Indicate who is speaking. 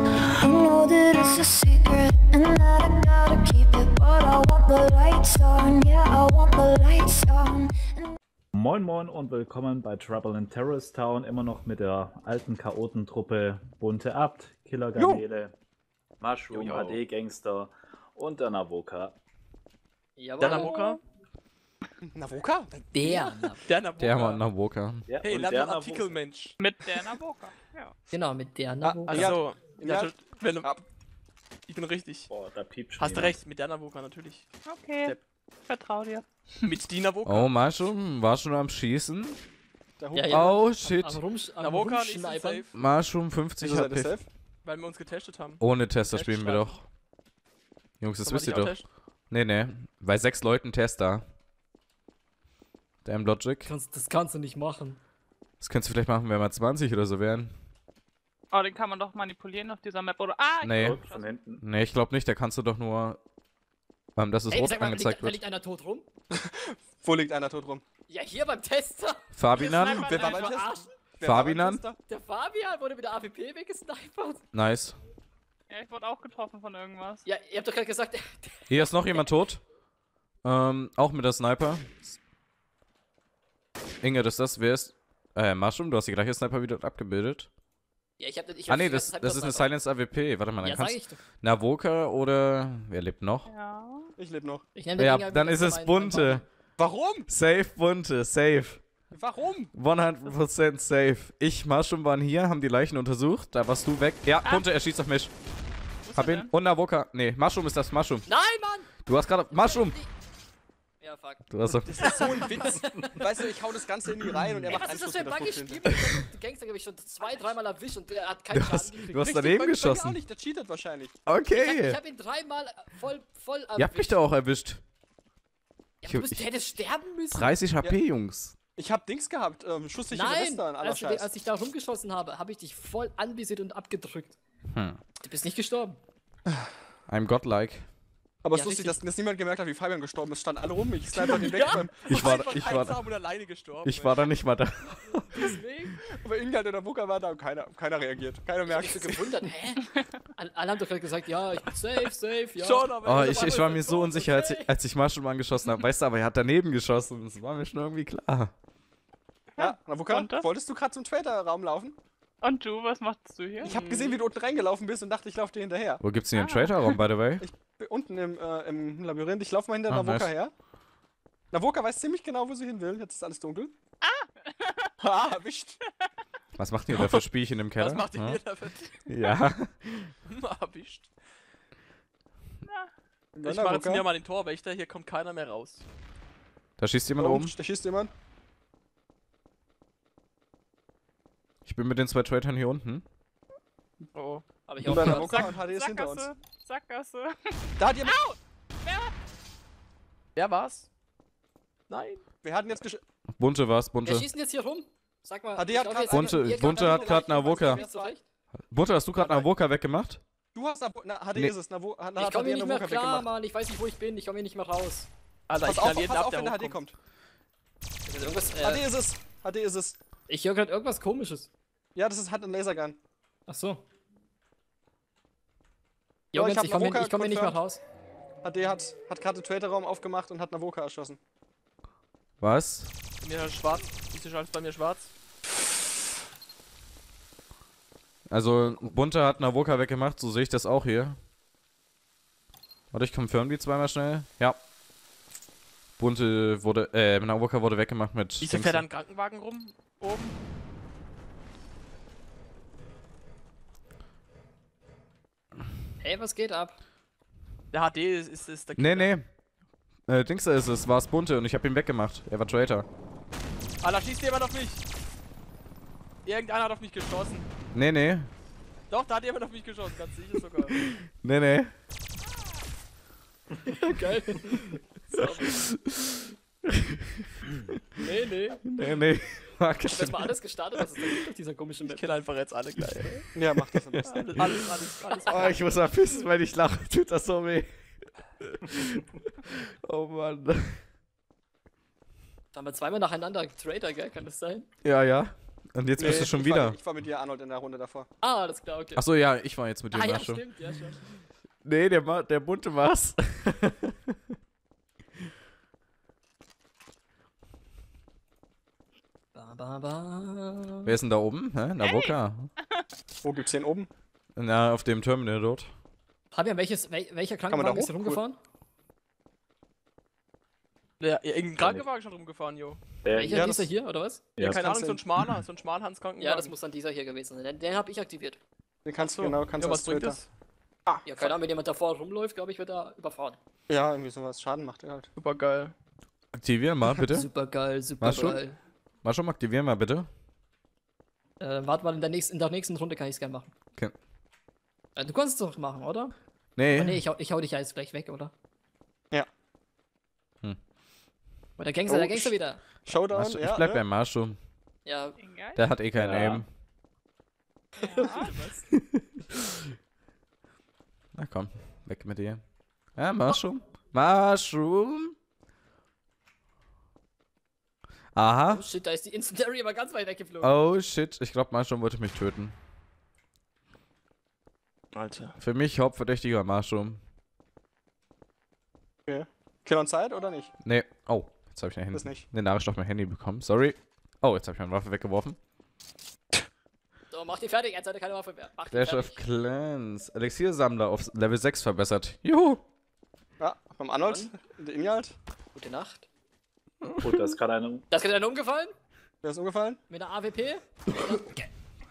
Speaker 1: a secret, and that I gotta keep it. But I want the lights on, yeah, I want the lights on.
Speaker 2: Moin Moin und willkommen bei Trouble in Terrorist Town, immer noch mit der alten Chaotentruppe Bunte Abt, Killer Garnele, Mushroom. AD Gangster und der Navoka.
Speaker 3: Jawohl.
Speaker 4: Der Namoka?
Speaker 5: Navoka?
Speaker 3: Der.
Speaker 4: Der Namoka.
Speaker 6: Der war Nawoka.
Speaker 2: Ja,
Speaker 4: Hey,
Speaker 2: der
Speaker 4: mal
Speaker 2: Navoka-
Speaker 4: Artikelmensch.
Speaker 7: Mit der Naboka. Ja.
Speaker 3: Genau, mit der
Speaker 5: Ah,
Speaker 3: Nawoka.
Speaker 5: ja.
Speaker 4: Also,
Speaker 5: Ja.
Speaker 4: ja, wenn du,
Speaker 5: Ja.
Speaker 4: Ich bin richtig.
Speaker 2: Boah, da piept schon
Speaker 4: Hast du recht, mit der Nawoka natürlich.
Speaker 7: Okay.
Speaker 4: Depp.
Speaker 7: Vertrau dir.
Speaker 4: Mit die Nawoka.
Speaker 6: Oh, Mushroom, war schon am Schießen?
Speaker 3: Ja, ja.
Speaker 6: Oh, shit.
Speaker 3: Am, am
Speaker 4: Nawoka nicht so
Speaker 3: Rumschneipern.
Speaker 4: safe,
Speaker 6: Mushroom 50
Speaker 5: Wieso seid ihr
Speaker 6: HP.
Speaker 5: safe?
Speaker 4: weil wir uns getestet haben.
Speaker 6: Ohne Tester
Speaker 4: Test
Speaker 6: spielen wir doch. Jungs, das wisst ihr doch.
Speaker 4: testen?
Speaker 6: Nee, nee. Bei sechs Leuten Tester. Damn Logic.
Speaker 3: Kannst, das kannst du nicht machen.
Speaker 6: Das könntest du vielleicht machen, wenn wir 20 oder so wären.
Speaker 7: Oh, den kann man doch manipulieren auf dieser Map, oder? Ah, ich
Speaker 6: Nee.
Speaker 2: Von hinten.
Speaker 6: Nee, ich glaube nicht. Da kannst du doch nur. Ähm, dass es
Speaker 3: Ey,
Speaker 6: rot
Speaker 3: mal,
Speaker 6: angezeigt
Speaker 3: liegt, da
Speaker 6: wird.
Speaker 3: liegt einer tot rum?
Speaker 5: Wo liegt einer tot rum?
Speaker 3: Ja, hier beim Tester.
Speaker 6: Fabinan?
Speaker 5: Wer war beim Test?
Speaker 3: Verarschen?
Speaker 5: Wer war beim
Speaker 6: Fabian?
Speaker 5: Tester?
Speaker 3: Der Fabian wurde mit der AWP weggesnipert.
Speaker 6: Nice.
Speaker 7: Ja, ich wurde auch getroffen von irgendwas.
Speaker 3: Ja, ihr habt doch gerade gesagt,
Speaker 6: Hier ist noch jemand tot. Ähm, auch mit der Sniper. Inge, das ist das. Wer ist. Äh, Mushroom, du hast die gleiche Sniper wieder abgebildet.
Speaker 3: Ja, ich hab, ich
Speaker 6: Ah,
Speaker 3: hab
Speaker 6: nee,
Speaker 3: die
Speaker 6: das, das ist eine
Speaker 3: Sniper.
Speaker 6: Silenced AWP. Warte mal, dann
Speaker 3: Ja,
Speaker 6: kannst
Speaker 3: ich doch.
Speaker 6: Navoka oder. Wer lebt noch?
Speaker 7: Ja.
Speaker 5: Ich lebe noch.
Speaker 3: Ich nenne
Speaker 6: Ja,
Speaker 3: den
Speaker 6: dann
Speaker 3: Dinger
Speaker 6: ist es bunte.
Speaker 5: Warum?
Speaker 6: Safe bunte, safe.
Speaker 5: Warum?
Speaker 6: 100% safe. Ich, Mushroom waren hier, haben die Leichen untersucht. Da warst du weg. Ja,
Speaker 7: Ah.
Speaker 6: bunte, er schießt auf mich. Hab ihn. Und Navoka. Nee, Mushroom ist das, Mushroom.
Speaker 3: Nein, Mann!
Speaker 6: Du hast gerade. Mushroom!
Speaker 3: Ja, fuck.
Speaker 6: Du hast doch.
Speaker 5: Das ist so ein Witz. weißt du, ich hau das Ganze in die Reihen und er
Speaker 3: Ey,
Speaker 5: macht
Speaker 3: was
Speaker 5: einen
Speaker 3: ist das
Speaker 5: Schuss
Speaker 3: für ein Buggy-Spiel? Gangster habe ich schon zwei, dreimal erwischt und der hat keinen
Speaker 6: Du hast,
Speaker 3: Schaden
Speaker 6: du hast
Speaker 5: Richtig,
Speaker 6: daneben
Speaker 5: bei mir auch
Speaker 6: geschossen.
Speaker 5: nicht, der cheatet wahrscheinlich.
Speaker 3: Ich hab,
Speaker 6: Okay.
Speaker 3: ich hab ihn dreimal voll, voll erwischt.
Speaker 6: Ihr habt mich da auch erwischt.
Speaker 3: Ja, du bist,
Speaker 6: ich-
Speaker 3: der hätte sterben müssen.
Speaker 6: 30 HP, Jungs.
Speaker 5: Ich hab Dings gehabt, ähm, schusssichere
Speaker 3: Nein,
Speaker 5: Weste an aller
Speaker 3: als, du-
Speaker 5: Scheiß.
Speaker 3: als ich da rumgeschossen habe, habe ich dich voll anvisiert und abgedrückt.
Speaker 6: Hm.
Speaker 3: Du bist nicht gestorben.
Speaker 6: I'm godlike.
Speaker 5: Aber es
Speaker 3: Ja,
Speaker 5: ist lustig, dass, dass niemand gemerkt hat, wie Fabian gestorben ist. Standen alle rum, ich sniper den weg.
Speaker 3: Ja.
Speaker 6: Ich war,
Speaker 4: Einfach
Speaker 6: ich war,
Speaker 4: einsam und alleine gestorben.
Speaker 6: ich war da nicht mal da.
Speaker 3: Deswegen.
Speaker 5: Aber Ingrid und der Bucker war da und keiner, keiner reagiert. Keiner
Speaker 3: Ich
Speaker 5: merkt
Speaker 3: so
Speaker 5: es.
Speaker 3: gewundert, hä? Alle haben doch gerade gesagt, ja, ich bin safe, safe, ja.
Speaker 4: Schon, aber
Speaker 6: Oh,
Speaker 4: ich
Speaker 6: ich, ich war mir so unsicher, als ich, als ich Mushroom angeschossen habe. Weißt du, aber er hat daneben geschossen. Das war mir schon irgendwie klar.
Speaker 5: Ja,
Speaker 7: das?
Speaker 5: wolltest du gerade zum Trader-Raum laufen?
Speaker 7: Und du, was machst du hier?
Speaker 5: Ich habe gesehen, wie du unten reingelaufen bist und dachte, ich laufe dir hinterher.
Speaker 6: Wo gibt's denn hier einen
Speaker 7: Ah.
Speaker 6: Trader-Raum, by the way?
Speaker 5: Ich bin unten im, äh, im Labyrinth, ich laufe mal hinter
Speaker 6: Ah,
Speaker 5: Navuka
Speaker 6: nice.
Speaker 5: her. Navuka weiß ziemlich genau, wo sie hin will. Jetzt ist alles dunkel. Ah! ha, erwischt.
Speaker 6: Was macht ihr da für Spielchen im Keller?
Speaker 4: Was macht ihr
Speaker 6: Ja?
Speaker 4: hier dafür?
Speaker 6: Ja.
Speaker 4: Erwischt.
Speaker 5: Na,
Speaker 4: Ich mache jetzt mir mal den Torwächter, hier kommt keiner mehr raus.
Speaker 6: Da schießt jemand
Speaker 5: Da
Speaker 6: oben.
Speaker 5: oben, da schießt jemand.
Speaker 6: Bin mit den zwei Tradern hier unten.
Speaker 4: Oh.
Speaker 3: Hab ich auch gedacht.
Speaker 5: Navuka und HD ist hinter uns.
Speaker 7: Sackgasse. Sackgasse.
Speaker 5: Da hat jemand.
Speaker 4: Wer war's? Nein.
Speaker 5: Wir hatten jetzt gesch
Speaker 6: Bunte war's,
Speaker 3: Wer
Speaker 6: bunte.
Speaker 3: schießt denn jetzt hier rum? Sag mal. Ich
Speaker 5: hat grad-
Speaker 6: Bunte- Bunte
Speaker 3: gerade
Speaker 6: hat. Nawoka.
Speaker 3: Nicht zurecht.
Speaker 6: Bunte, hast du gerade Navoka weggemacht?
Speaker 5: Du hast Navu na, HD
Speaker 6: Nee.
Speaker 5: ist es. Navu hat,
Speaker 3: Ich
Speaker 5: hat
Speaker 3: komme
Speaker 5: HD
Speaker 3: hier nicht mehr klar,
Speaker 5: weggemacht.
Speaker 3: Mann. Ich weiß nicht, wo ich bin. Ich komme hier nicht mehr raus.
Speaker 4: Alter,
Speaker 5: Pass
Speaker 4: ich
Speaker 5: auf,
Speaker 4: jeden
Speaker 5: pass auf, wenn der HD kommt. HD
Speaker 3: äh,
Speaker 5: ist es. HD ist es.
Speaker 3: ich höre gerade irgendwas komisches.
Speaker 5: Ja, das ist, hat einen Lasergun.
Speaker 3: Ach so.
Speaker 5: Ja,
Speaker 3: Jungs,
Speaker 5: ich
Speaker 3: ich komme hier, komm hier nicht mehr raus.
Speaker 5: HD hat, hat gerade den Trader-Raum aufgemacht und hat Navuka erschossen.
Speaker 6: Was?
Speaker 4: Bei mir ist schwarz. Ist schon alles bei mir schwarz?
Speaker 6: Also, Bunte hat Navoka weggemacht, so sehe ich das auch hier. Warte, ich confirm die zweimal schnell. Ja. Bunte wurde, äh, Navoka wurde weggemacht mit.
Speaker 4: Wieso fährt da ein Krankenwagen rum? Oben?
Speaker 3: Hey, was geht ab?
Speaker 4: Der HD ist, ist, ist der
Speaker 6: Nee, nee. Äh, Dingster ist es, war es Bunte und ich habe ihn weggemacht. Er war Traitor.
Speaker 4: Alter, schießt jemand auf mich! Irgendeiner hat auf mich geschossen.
Speaker 6: Nee, nee.
Speaker 4: Doch, da hat jemand auf mich geschossen, ganz sicher sogar.
Speaker 6: Nee, nee.
Speaker 3: Geil. nee, nee.
Speaker 6: Nee, nee. Fuck.
Speaker 3: Das war alles gestartet, was es da gibt auf dieser komischen
Speaker 4: Ich
Speaker 3: Map.
Speaker 4: kill einfach jetzt alle gleich.
Speaker 5: Ja, mach das am besten.
Speaker 4: Alles, alles, alles, alles.
Speaker 6: Oh, ich muss mal pissen, weil ich lache. Tut das so weh. oh Mann.
Speaker 3: Da haben wir zweimal nacheinander Trader, gell? Kann das sein?
Speaker 6: Ja, ja. Und jetzt bist du schon
Speaker 5: ich
Speaker 6: wieder.
Speaker 5: War, ich war mit dir, Arnold, in der Runde davor.
Speaker 3: Ah, alles klar, okay.
Speaker 6: Achso, ja, ich war jetzt mit dir
Speaker 3: ah, ja,
Speaker 6: schon.
Speaker 3: stimmt, ja, schon.
Speaker 6: Nee, der, Ma der bunte Mars.
Speaker 3: Ba, ba.
Speaker 6: Wer ist denn da oben? Hä? Navoka.
Speaker 5: Wo gibt's den oben?
Speaker 6: Na, auf dem Terminal dort.
Speaker 3: Fabian, welches, wel, welcher
Speaker 5: man da
Speaker 3: Krankenwagen ist hier rumgefahren?
Speaker 4: Ja, irgendein Krankenwagen schon rumgefahren, jo.
Speaker 2: Der,
Speaker 3: Welcher?
Speaker 5: ja,
Speaker 3: dieser hier, oder was?
Speaker 4: Ja,
Speaker 2: Ja,
Speaker 4: keine Ahnung, so ein schmaler, so ein Schmalhans-Krankenwagen.
Speaker 3: Ja, das muss dann dieser hier gewesen sein. Den, den habe ich aktiviert.
Speaker 5: Den kannst
Speaker 4: so.
Speaker 5: du genau, kannst
Speaker 4: ja,
Speaker 5: du
Speaker 4: was
Speaker 5: als
Speaker 4: bringt das?
Speaker 3: Ja, keine Ahnung, wenn jemand davor rumläuft, glaube ich, wird er überfahren.
Speaker 5: Ja, irgendwie sowas. Schaden macht er halt.
Speaker 4: Super geil.
Speaker 6: Aktivieren mal, bitte.
Speaker 3: Super geil,
Speaker 6: schon, aktivieren mal, bitte.
Speaker 3: Äh, warte mal, in der, nächsten, in der nächsten Runde kann ich es gerne machen.
Speaker 6: Okay.
Speaker 3: Äh, du kannst es doch machen, oder?
Speaker 6: Nee.
Speaker 3: Oh, nee, ich hau, ich hau dich ja jetzt gleich weg, oder?
Speaker 5: Ja.
Speaker 6: Hm.
Speaker 3: Oh, der Gangster,
Speaker 5: Oh,
Speaker 3: der Gangster wieder.
Speaker 5: Showdown, ja.
Speaker 6: ich bleib
Speaker 5: ne?
Speaker 6: beim Marschu.
Speaker 3: Ja,
Speaker 7: Inge?
Speaker 6: Der hat eh kein
Speaker 2: Ja.
Speaker 6: Aim.
Speaker 7: Ja.
Speaker 6: Na komm, weg mit dir. Ja, Mushroom. Mushroom. Aha.
Speaker 3: oh shit, da ist die Incendiary aber ganz weit weggeflogen.
Speaker 6: Oh shit, ich glaube, Mushroom wollte mich töten.
Speaker 4: Alter.
Speaker 6: Für mich Hauptverdächtiger Mushroom.
Speaker 5: Kill on Sight oder nicht?
Speaker 6: Nee. Oh, jetzt habe ich eine,
Speaker 5: Das
Speaker 6: Handy,
Speaker 5: nicht.
Speaker 6: eine Nachricht auf mein Handy bekommen. Sorry. Oh, jetzt habe ich meine Waffe weggeworfen.
Speaker 3: So, mach die fertig, jetzt hat er keine Waffe mehr. Mach
Speaker 6: Clash of. Clans. Elixiersammler auf Level 6 verbessert. Juhu.
Speaker 5: Ja, vom Arnold, der Inhalt.
Speaker 3: Gute Nacht.
Speaker 2: Gut, da ist gerade eine.
Speaker 3: Das ist dann umgefallen?
Speaker 5: Wer ist umgefallen?
Speaker 3: Mit der AWP?